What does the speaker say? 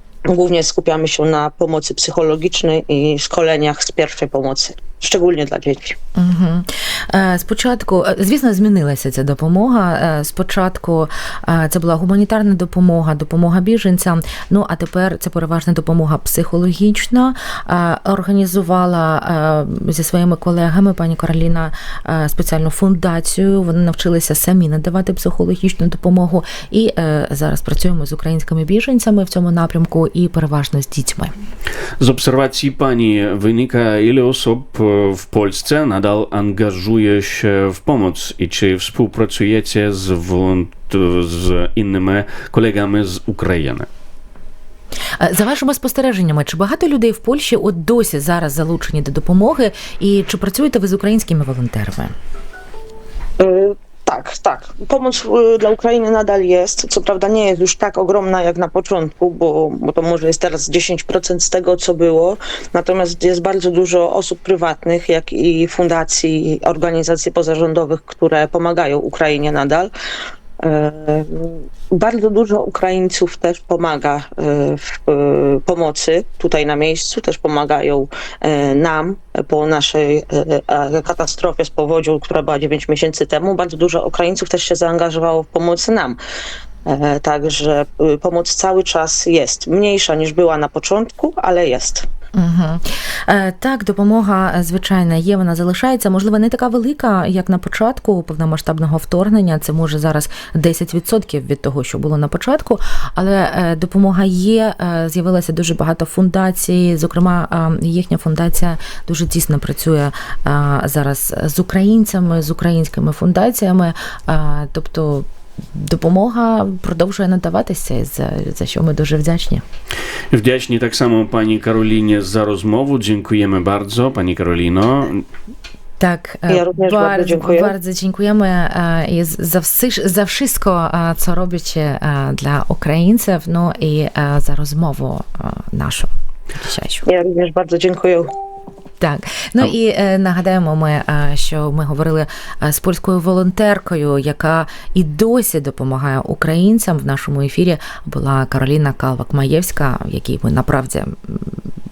głównie skupiamy się na pomocy psychologicznej i szkoleniach z pierwszej pomocy, szczególnie dla dzieci. Угу. Спочатку, е, звісно, змінилася ця допомога. Е, Спочатку е, це була гуманітарна допомога, допомога біженцям. Ну а тепер це переважна допомога психологічна. Організувала зі своїми колегами пані Кароліна спеціальну фундацію. Вони навчилися самі надавати психологічну допомогу. І зараз працюємо з українськими біженцями в цьому напрямку і переважно з дітьми. Pani wynika, ile osób e, w Polsce nadal angażuje się w pomoc i czy współpracujecie z, z innymi kolegami z Ukrainy? Е, За вашими спостереженнями, чи багато людей в Польщі от досі зараз залучені до допомоги, і чи працюєте ви з українськими волонтерами? Tak, tak. Pomoc e, dla Ukrainy nadal jest. Co prawda nie jest już tak ogromna jak na początku, bo, bo to może jest teraz 10% z tego, co było. Natomiast jest bardzo dużo osób prywatnych, jak i fundacji, organizacji pozarządowych, które pomagają Ukrainie nadal. E, Bardzo dużo Ukraińców też pomaga e, w e, pomocy tutaj na miejscu, też pomagają nam po naszej katastrofie z powodzią, która była 9 miesięcy temu. Bardzo dużo Ukraińców też się zaangażowało w pomoc nam. Także pomoc cały czas jest. Mniejsza niż była na początku, ale jest. Угу. Так, допомога, е, звичайно, є, вона залишається. Можливо, не така велика, як на початку повномасштабного вторгнення. Це може зараз 10% від того, що було на початку. Але е, допомога є. З'явилося дуже багато фундацій. Зокрема, їхня фундація дуже тісно працює зараз з українцями, з українськими фундаціями. Тобто допомога продовжує надаватися, за за що ми дуже вдячні. Вдячні так само пані Karolinie za rozmowę. Dziękujemy bardzo, pani Karolino. Tak, ja również bardzo, bardzo, dziękujemy za, za wszystko, co robicie e, dla Ukraińców, no i e, za rozmowę e, naszą dzisiejszą. Ja również bardzo dziękuję. Так, ну і е, нагадаємо, ми е, що ми говорили е, з польською волонтеркою, яка і досі допомагає українцям. В нашому ефірі була Кароліна Калвак-Маєвська, якій ми направді